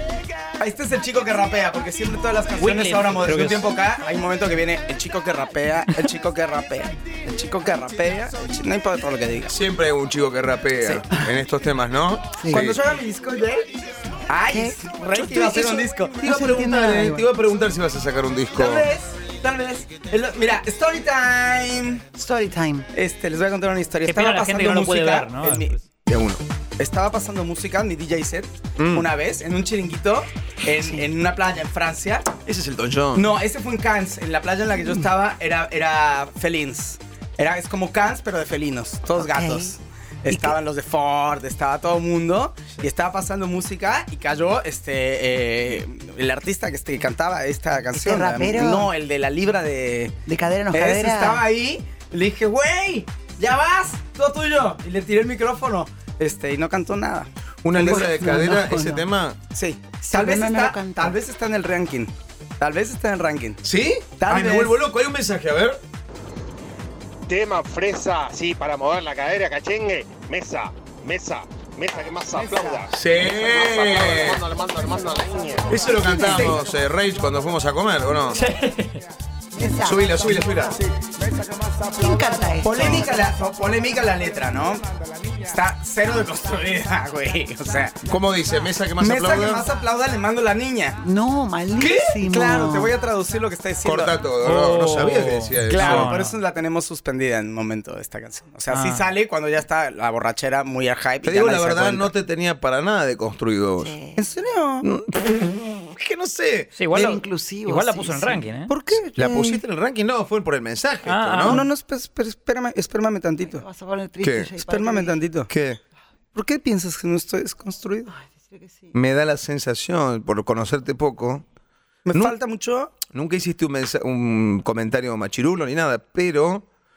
Ahí Este es el chico que rapea, porque siempre todas las canciones Wyclef, ahora creo modernas. que Un es. tiempo acá, hay un momento que viene el chico que rapea, el chico que rapea, el chico que rapea, el chi- no importa todo lo que digas. Siempre hay un chico que rapea en estos temas, ¿no? Cuando yo haga mi disco de ¿Qué? ay, rey que iba a hacer un disco. Te iba, a No se entiende preguntar, nada, eh, igual. te iba a preguntar si vas a sacar un disco. Tal vez, tal vez. El- mira, story time. Story time. Este, les voy a contar una historia. Qué pena la gente que no lo puede ver, ¿no? en mi- De uno. estaba pasando música en mi DJ set Mm. una vez en un chiringuito en, en una playa en Francia. Ese es el Don John. Mm. No, ese fue en Cannes. En la playa en la que yo estaba era, era felins. Era, es como Cannes, pero de felinos. Todos Ok. gatos. ¿Y Estaban los de Ford, estaba todo el mundo. Y estaba pasando música y cayó este eh, el artista que, este, que cantaba esta canción. la- rapero? No, el de la libra de... De cadera no Ese cadera. estaba ahí. Le dije, güey, ya vas, todo tuyo. Y le tiré el micrófono. Este, y no cantó nada. mm, Una libra de No, cadera, no, ese no. tema. Sí. Sí, Tal, no vez me lo está, cantó. tal vez está en el ranking. Tal vez está en el ranking. ¿Sí? Tal Ay, me vez. vuelvo loco. Hay un mensaje, a ver. Tema fresa, sí, para mover la cadera, cachengue. Mesa, mesa, mesa que más aplauda. Sí. Mando, le mando, le mando a la niña. Eso lo cantamos, eh, Rage, cuando fuimos a comer, ¿o no? Esa. Subila, subila, subila. ¿Quién canta eso? Polémica la, po- polémica la letra, ¿no? Está cero de construida, güey. O sea, ¿Cómo dice? ¿Mesa que más mesa aplauda? que más aplauda le mando la niña. No, malísimo. Claro, te voy a traducir lo que está diciendo. Corta todo. No, no Oh. sabía que decía eso. Claro, No, por no. eso la tenemos suspendida en un momento esta canción. O sea, sí Ah. sale cuando ya está la borrachera muy a hype. y Te ya digo la nadie se da verdad, cuenta. no te tenía para nada de construido vos. ¿En serio? Es que no sé. Sí, igual, Era la- inclusivo, igual la sí, puso en el sí. ranking, ¿eh? ¿Por qué? ¿La Eh, pusiste en el ranking? No, fue por el mensaje. esto, Ah, ah. ¿no? No, no, no, esp- esp- espérame, espérame tantito. Vas a poner triste. ¿Qué? Jay, Espérame para que- tantito. ¿Qué? ¿Por qué piensas que no estoy desconstruido? Me da la sensación, por conocerte poco, ¿Me No. falta mucho? nunca hiciste un, mensa- un comentario machirulo ni nada, pero.